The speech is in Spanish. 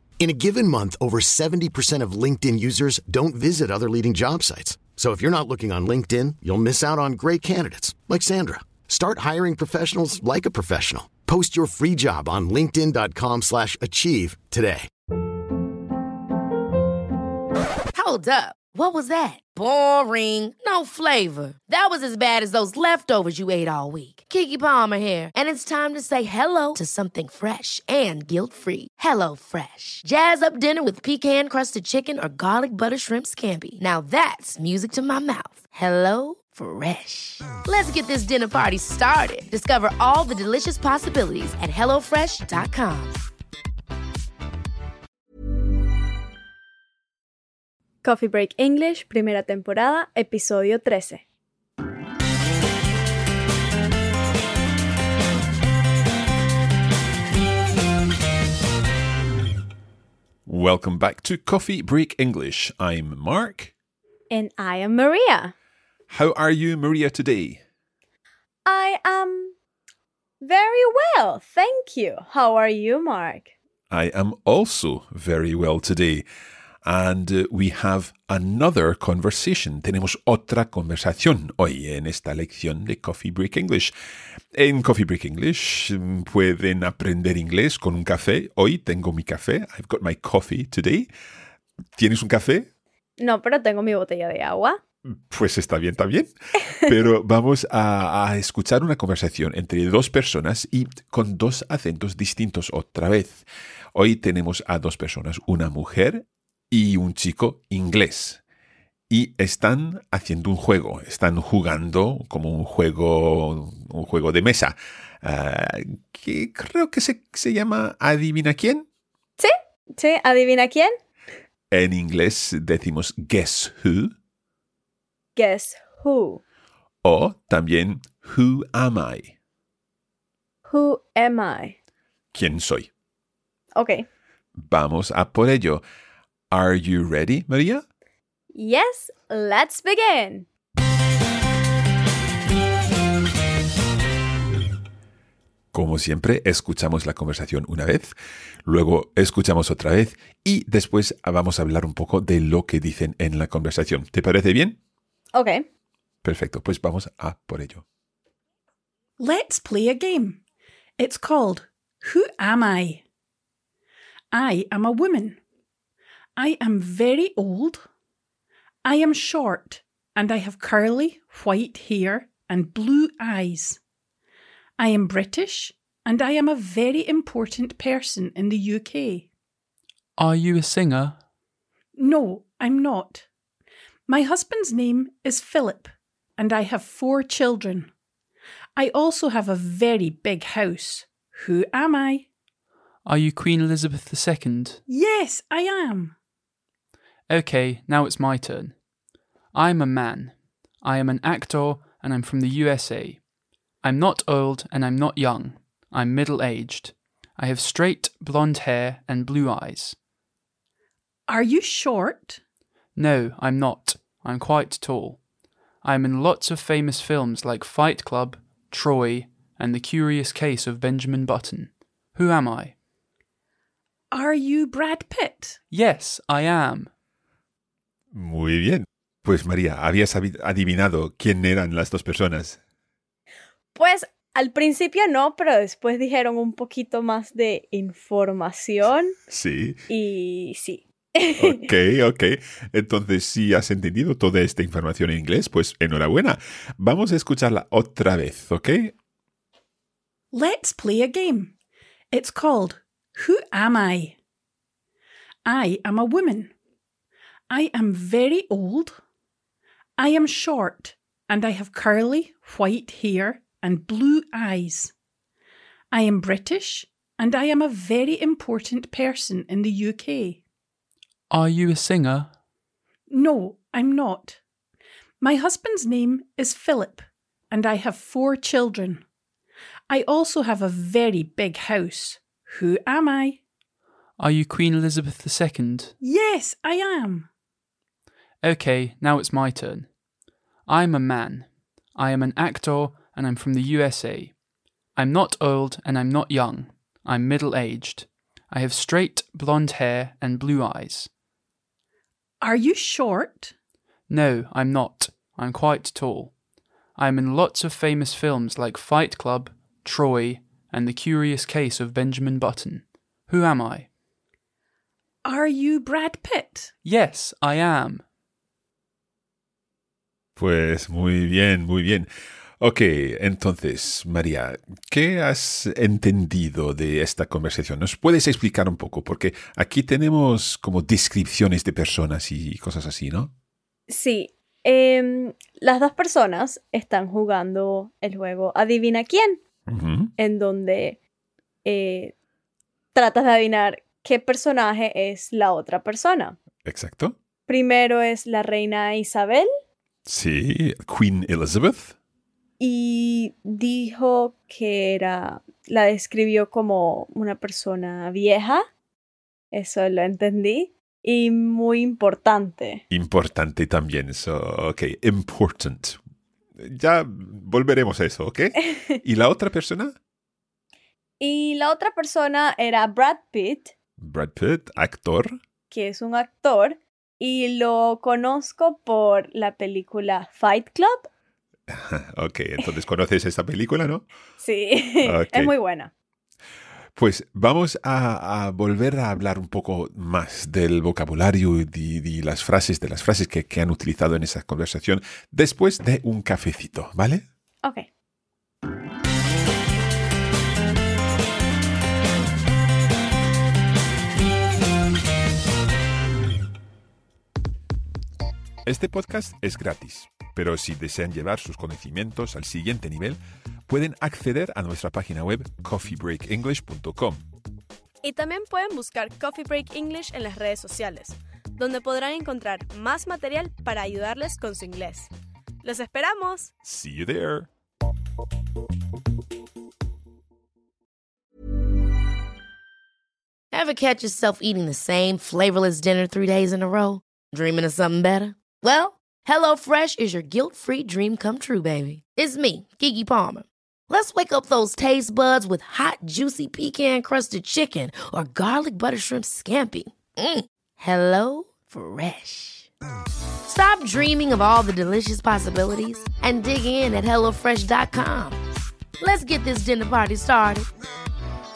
In a given month, over 70% of LinkedIn users don't visit other leading job sites. So if you're not looking on LinkedIn, you'll miss out on great candidates like Sandra. Start hiring professionals like a professional. Post your free job on linkedin.com/achieve slash achieve today. Hold up. What was that? Boring. No flavor. That was as bad as those leftovers you ate all week. Kiki Palmer here, and it's time to say hello to something fresh and guilt-free. Hello Fresh. Jazz up dinner with pecan-crusted chicken or garlic butter shrimp scampi. Now that's music to my mouth. Hello Fresh. Let's get this dinner party started. Discover all the delicious possibilities at hellofresh.com. Coffee Break English, primera temporada, episodio 13. Welcome back to Coffee Break English. I'm Mark. And I am Maria. How are you, Maria, today? I am very well, thank you. How are you, Mark? I am also very well today. And uh, we have another conversation. Tenemos otra conversación hoy en esta lección de Coffee Break English. En Coffee Break English mm, pueden aprender inglés con un café. Hoy tengo mi café. I've got my coffee today. ¿Tienes un café? No, pero tengo mi botella de agua. Pues está bien también. Pero vamos a, a escuchar una conversación entre dos personas y con dos acentos distintos otra vez. Hoy tenemos a dos personas, una mujer y un chico inglés. Y están haciendo un juego, están jugando como un juego, un juego de mesa, ah, que creo que se, se llama Adivina quién. ¿Sí? ¿Sí? ¿Adivina quién? En inglés decimos Guess Who. Guess who? O también, who am I? Who am I? ¿Quién soy? Ok. Vamos a por ello. Are you ready, María? Yes, let's begin. Como siempre, escuchamos la conversación una vez, luego escuchamos otra vez y después vamos a hablar un poco de lo que dicen en la conversación. ¿Te parece bien? Ok. Perfecto, pues vamos a por ello. Let's play a game. It's called Who Am I? I am a woman. I am very old. I am short and I have curly white hair and blue eyes. I am British and I am a very important person in the UK. Are you a singer? No, I'm not. My husband's name is Philip, and I have four children. I also have a very big house. Who am I? Are you Queen Elizabeth II? Yes, I am. Okay, now it's my turn. I'm a man. I am an actor and I'm from the USA. I'm not old and I'm not young. I'm middle aged. I have straight blonde hair and blue eyes. Are you short? No, I'm not. I'm quite tall. I'm in lots of famous films like Fight Club, Troy, and The Curious Case of Benjamin Button. Who am I? Are you Brad Pitt? Yes, I am. Muy bien. Pues María, habías avi- adivinado quién eran las dos personas. Pues al principio no, pero después dijeron un poquito más de información Sí. y sí. Ok, ok. Entonces, si has entendido toda esta información en inglés, pues enhorabuena. Vamos a escucharla otra vez, ¿ok? Let's play a game. It's called Who Am I? I am a woman. I am very old. I am short and I have curly white hair and blue eyes. I am British and I am a very important person in the UK. Are you a singer? No, I'm not. My husband's name is Philip, and I have four children. I also have a very big house. Who am I? Are you Queen Elizabeth II? Yes, I am. Okay, now it's my turn. I'm a man. I am an actor and I'm from the USA. I'm not old and I'm not young. I'm middle aged. I have straight blonde hair and blue eyes. Are you short? No, I'm not. I'm quite tall. I'm in lots of famous films like Fight Club, Troy, and The Curious Case of Benjamin Button. Who am I? Are you Brad Pitt? Yes, I am. Pues muy bien, muy bien. Ok, entonces, María, ¿qué has entendido de esta conversación? ¿Nos puedes explicar un poco? Porque aquí tenemos como descripciones de personas y cosas así, ¿no? Sí, em, las dos personas están jugando el juego Adivina quién, Ujú. en donde eh, tratas de adivinar qué personaje es la otra persona. Exacto. Primero es la reina Isabel Sí, Queen Elizabeth. y dijo que era, la describió como una persona vieja, eso lo entendí, y muy importante. Importante también eso. Ok, important. Ya volveremos a eso, ¿ok? ¿Y la otra persona? Y la otra persona era Brad Pitt, Brad Pitt, actor. que es un actor, y lo conozco por la película Fight Club. Ok, entonces conoces esta película, ¿no? Sí, Ah, Ok. es muy buena. Pues vamos a, a volver a hablar un poco más del vocabulario y de, de las frases, de las frases que, que han utilizado en esa conversación después de un cafecito, ¿vale? Ok. Este podcast es gratis, pero si desean llevar sus conocimientos al siguiente nivel, pueden acceder a nuestra página web coffeebreakenglish.com. Y también pueden buscar Coffee Break English en las redes sociales, donde podrán encontrar más material para ayudarles con su inglés. ¡Los esperamos! See you there. Ever catch yourself eating the same flavorless dinner three days in a row? Dreaming of something better? Well, HelloFresh is your guilt free dream come true, baby. It's me, Kiki Palmer. Let's wake up those taste buds with hot, juicy pecan crusted chicken or garlic butter shrimp scampi. Mm. Hello Fresh. Stop dreaming of all the delicious possibilities and dig in at HelloFresh.com. Let's get this dinner party started.